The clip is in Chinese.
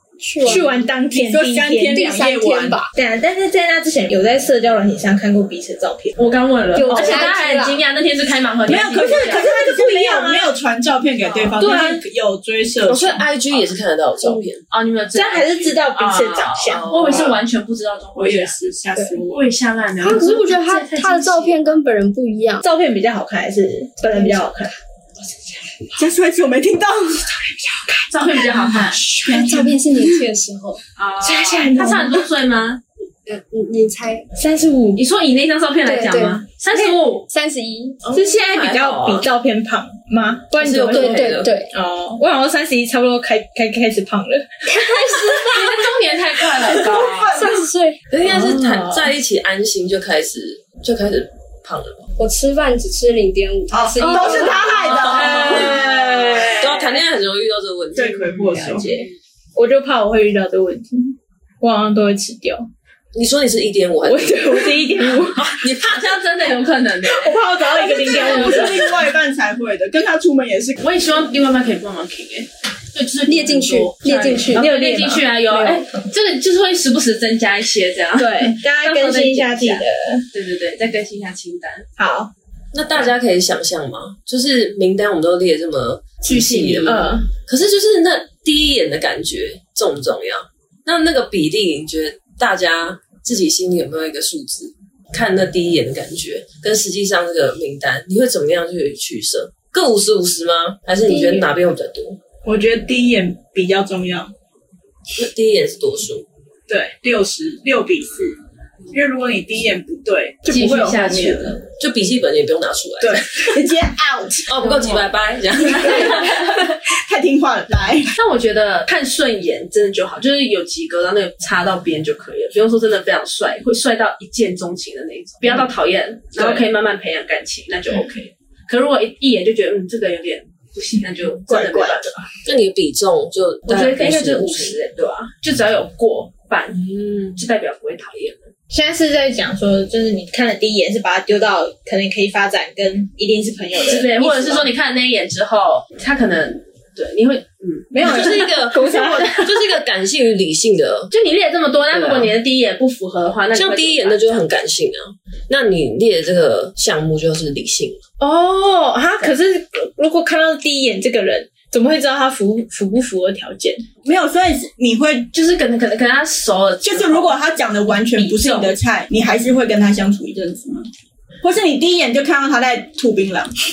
去玩去玩当天你说第一三天第三天吧，对啊，但是在那之前有在社交软体上看过彼此的照片，我刚问了，有而且大家还很惊讶，那天是开盲盒，没有，可是可是他就不一样，没有传照片给对方，对啊但是有追射哦我，所以 IG 也是看得到的照片，哦，你们有这样还是知道彼此的长相。啊我以为是完全不知道中国人，是，吓死我！我也吓烂了。他可是我觉得他这也太他的照片跟本人不一 样，照片比较好看还是本人比较好看？再说一次，我没听到。照片比较好看照片是年轻的时候。啊，所以他现在很他差很多岁吗？呃，你你猜三十五你说以那张照片来讲吗？三十五，三十一？是现在比哦较啊比照片胖吗？不然你是怎有么会对对对对，对，哦，我好像三十一差不多开开开始胖了，你的中年太快 了吧？三十岁。可是应该是谈哦在一起安心就开始就开始胖了吧？我吃饭只吃零点五，他吃一哦点五都是他害的。哎对啊，谈恋爱很容易遇到这个问题。罪魁祸首了。解。我就怕我会遇到这个问题，我好像都会吃掉。你说你是一点五，我对我是一点五，我你怕好像真的有可能的。怕我找到一个零点五不。是另外一半才会的，跟他出门也是。我也希望另外一半可以帮忙 king 哎，对，就是列进去列进去你你有有列列进吗去啊？有哎，这个就是会时不时增加一些这样。对，大家更新一下自己 的。对对对，再更新一下清单。好，那大家可以想象吗？就是名单我们都列这么巨细了嘛，嗯，可是就是那第一眼的感觉重不重要？那那个比例，你觉得大家自己心里有没有一个数字？看那第一眼的感觉，跟实际上这个名单，你会怎么样去取舍？各五十五十吗？还是你觉得哪边会比较多？我觉得第一眼比较重要。那第一眼是多数，对，六十六比四，因为如果你第一眼不对，就不会有后继续下去面了。就笔记本也不用拿出来。对，直接 out，哦，不够几百拜这样。太听话了，来。但我觉得看顺眼真的就好，就是有及格，然后那个插到边就可以了，不用说真的非常帅，会帅到一见钟情的那一种，不要到讨厌，然后可以慢慢培养感情，那就 OK。可如果一一眼就觉得嗯这个有点不行，那就真的没办法。那你的比重就我大觉得概应该就是五50。十，对吧？就只要有过半，嗯，就代表不会讨厌了。现在是在讲说，就是呃你看了第一眼是把它丢到可能可以发展跟一定是朋友的对意不思对？吗，或者是说你看了那一眼之后，他可能对你会嗯，没有，啊就是一个就是一个感性与理性的就你列这么多，那对啊如果你的第一眼不符合的话，那你会像第一眼怎那么就很感性啊，那你列的这个项目就是理性，哦哈。可是如果看到第一眼这个人，怎么会知道他符符不符合条件？没有，所以你会办就是可能可能可能他熟了之就后，是如果他讲的完全不是你的菜，你还是会跟他相处一阵子吗？或是你第一眼就看到他在吐槟榔，